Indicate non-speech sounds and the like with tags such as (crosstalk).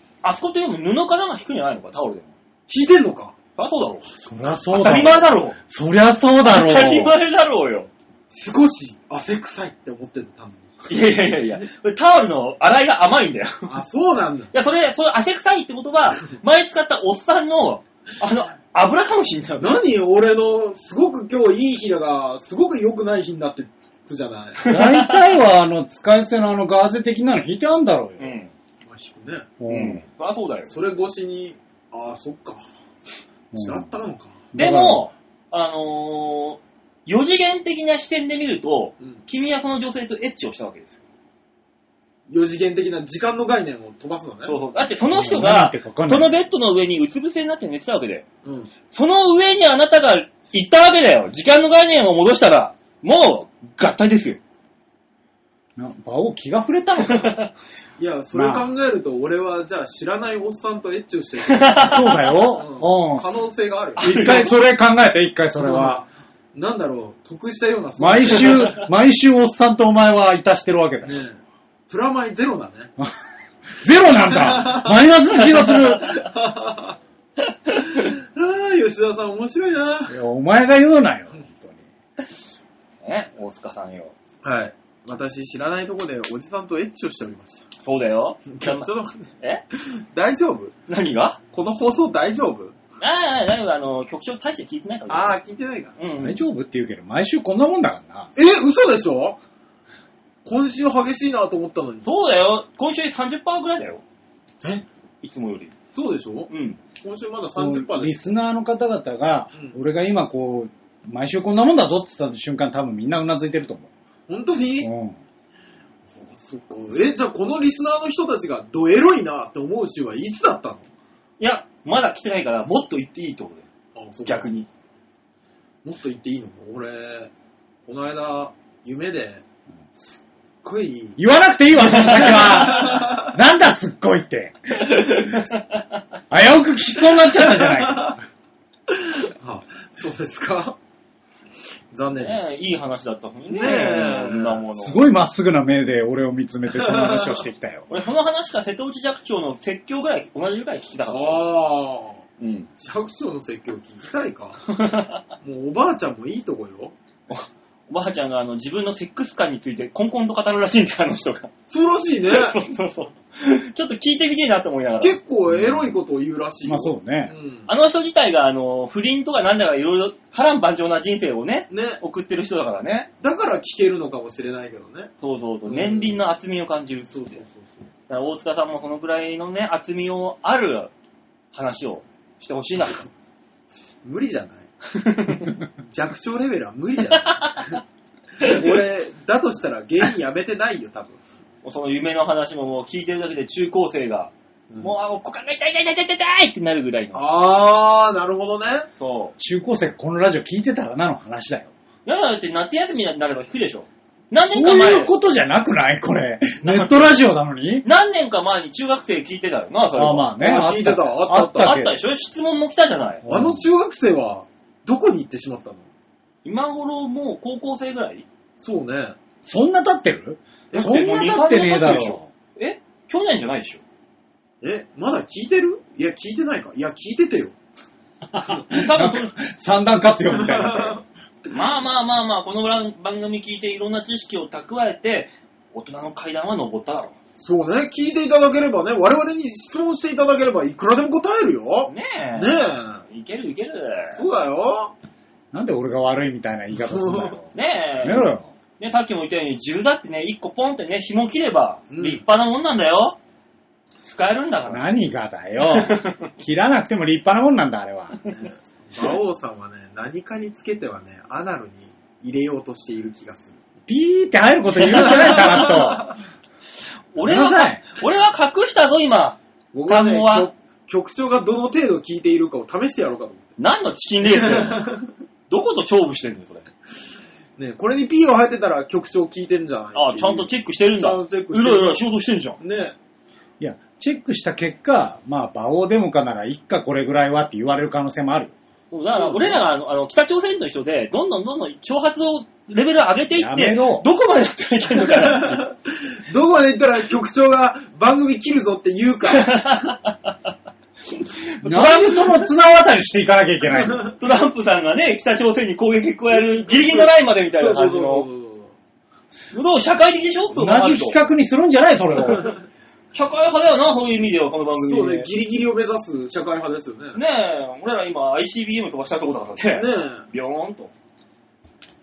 あそこってでも布からが引くんじゃないのか、タオルでも。引いてんのかあ、そうだろう。そりゃそう当だたろり前だろう。そりゃそうだ当ろう。たり前だろうよ。少し汗臭いって思ってたのに。いやいやいやいや、これタオルの洗いが甘いんだよ。 (laughs) あ、そうなんだ。いや、それ、それ汗臭いってことは、前使ったおっさんの、あの、油かもしんない。 (laughs) 何俺の、すごく今日いい日だが、すごく良くない日になってくじゃない。大体はあの、使い捨てのあのガーゼ的なの引いてあんだろううよ。ん。まあ、引くね。ううん。。そりゃそうだよ。それ越しに、ああ、そっか。違ったのか。でも、あのー、四次元的な視点で見ると、うん。君はその女性とエッチをしたわけですよ。 4次元的な時間の概念を飛ばすのね。そうそう。だってその人何言っがて、るか分かんないそのベッドの上にうつ伏せになって寝てたわけで。う。うん。その上にあなたが行ったわけだよ。時間の概念を戻したら、もう、合体ですよ。な馬王気が触れ (laughs) たのかいや、それ考えると、俺はじゃあ知らないおっさんとエッチをしてる、 (laughs) そうだうんよ。可能性がある。うん。一回それ考えて、一回それは。うん。なんだろう、得したような。毎週ね、毎週おっさんとお前はいたしてるわけだ。えプラマイゼロだね。 (laughs) ゼロな (laughs) んだマイナスの気がする。ああ、吉田さん面白いないやお前が言うなよ、本当に。ね、大塚さんよ。はい。私、知らないとこでおじさんとエッチをしておりました。そうだよ。ちょっと待って、え (laughs) 大丈夫何がこの放送大丈夫ああ、だいぶあの、局長大して聞いてないから。ああ。あ、聞いてないか。うん。大丈夫って言うけど、毎週こんなもんだからな。え、嘘でしょ今週激しいなと思ったのに。そうだよ。今週30%ぐらいだよ。えいつもより。そうでしょうん。今週まだ30%こうでリす。スナーの方々が、うん俺が今こう、毎週こんなもんだぞって言った瞬間多分みんなうなずいてると思う。本当にうんあそっか。え、じゃあこのリスナーの人たちがドエロいなって思う週はいつだったのいや、まだ来てないから、もっと言っていいと思うよ。あそっか逆。に。もっと言っていいの俺、この間、夢で、すっごい、言わなくていいわ、その先 (laughs) は。なんだ、すっごいって。危うく聞きそうになっちゃったじゃないか。あ、そうですか残念です。ねえ、いい話だったもんね。ねえこんなもの。すごいまっすぐな目で俺を見つめてその話をしてき (laughs) たよ。俺、その話か瀬戸内寂聴の説教ぐらい、同じぐらい聞きたかった。ああ、うん。尺長の説教聞きたい (laughs) かもうおばあちゃんもいいとこよ。おばあちゃんがあの自分のセックス感について、コンコンと語るらしいんだよ、あの人が。そうらしいね。 (laughs) そうそうそう。ちょっと聞いてみてえなと思いながら。結構エロいことを言うらしいよ。まあそうね。うん。あの人自体が、あの、不倫とかなんだかいろいろ波乱万丈な人生をね、ね、送ってる人だからね。だから聞けるのかもしれないけどね。そうそうそう。うん年輪の厚みを感じる。そう (laughs) そうそうそう。だから大塚さんもそのぐらいのね、厚みをある話をしてほしいな。無理じゃない弱小レベルは無理じゃない (laughs) 俺、だとしたら芸人やめてないよ、多分。その夢の話ももう聞いてるだけで中高生が、もう、あ、股間が痛い痛い痛い痛い痛いってなるぐらいの。あー、なるほどね。そう。中高生がこのラジオ聞いてたらなの話だよ。だからだって夏休みになれば聞くでしょ。何そ年うか前いうことじゃなくないこれ。ネットラジオなのに何年か前に中学生聞いてたよな、それは。あまあね。あ聞いてたあったあけっどたでしょ質問も来たじゃない。うんあの中学生は、どこに行ってしまったの今頃もう高校生ぐらいそうね。そんな経ってるえそんな経ってねえだでもろ。え去年じゃないでしょ (laughs) え、まだ聞いてるいや、聞いてないか。いや、聞いててよ。多なんか分、三段活用みたい (laughs) な。まあまあまあまあ、この番組聞いていろんな知識を蓄えて、大人の階段は登っただろそうね、聞いていただければね、我々に質問していただければいくらでも答えるよ。う。ねねえ。え。いけるいける。そうだよ。なんで俺が悪いみたいな言い方すんだよ。ねやえ。めろよ。ね、さっきも言ったように、銃だってね、一個ポンってね、紐切れば、うん立派なもんなんだよ。使えるんだから。何がだよ。切らなくても立派なもんなんだ、あれは。 (laughs) 馬王さんはね、何かにつけてはね、アナルに入れようとしている気がする。ピーって入ること言うんじゃないさら (laughs) っと。俺はごめんなさい、俺は隠したぞ、今。僕はね、単語は局局長がどの程度聞いているかを試してやろうかと思っ何のチキンレースだ (laughs) よ。どこと勝負してんのよ、それ。て。ねこれに P を入ってたら局長聞いてんじゃないああ、ちゃんとチェックしてるんだ。ちゃんとチェックしうてろるうろ仕事してんじゃん。ねいや、チェックした結果、まあ、馬王デモカなら、一家これぐらいはって言われる可能性もある。そうだから、俺らがあのあの北朝鮮と一緒で、どんどんどんどん挑発をレベル上げていっやめて、ろどこまでやってはいけんのかな。 (laughs) (laughs) どこまで行ったら局長が番組切るぞって言うか。 (laughs) なんでその綱渡りしていかなきゃいけ (laughs) ないのトランプさんがね、北朝鮮に攻撃加えるギリギリのラインまでみたいな感じ (laughs) そうの。そうそうどう社会的ショック同もあるじと企画にするんじゃないそれ (laughs) を。社会派だよな、そういう意味では、この番組そうそうねね、ギリギリを目指す社会派ですよね。ねえ、俺ら今 ICBM 飛ばしたとこだからね。ねビョーン (laughs) と。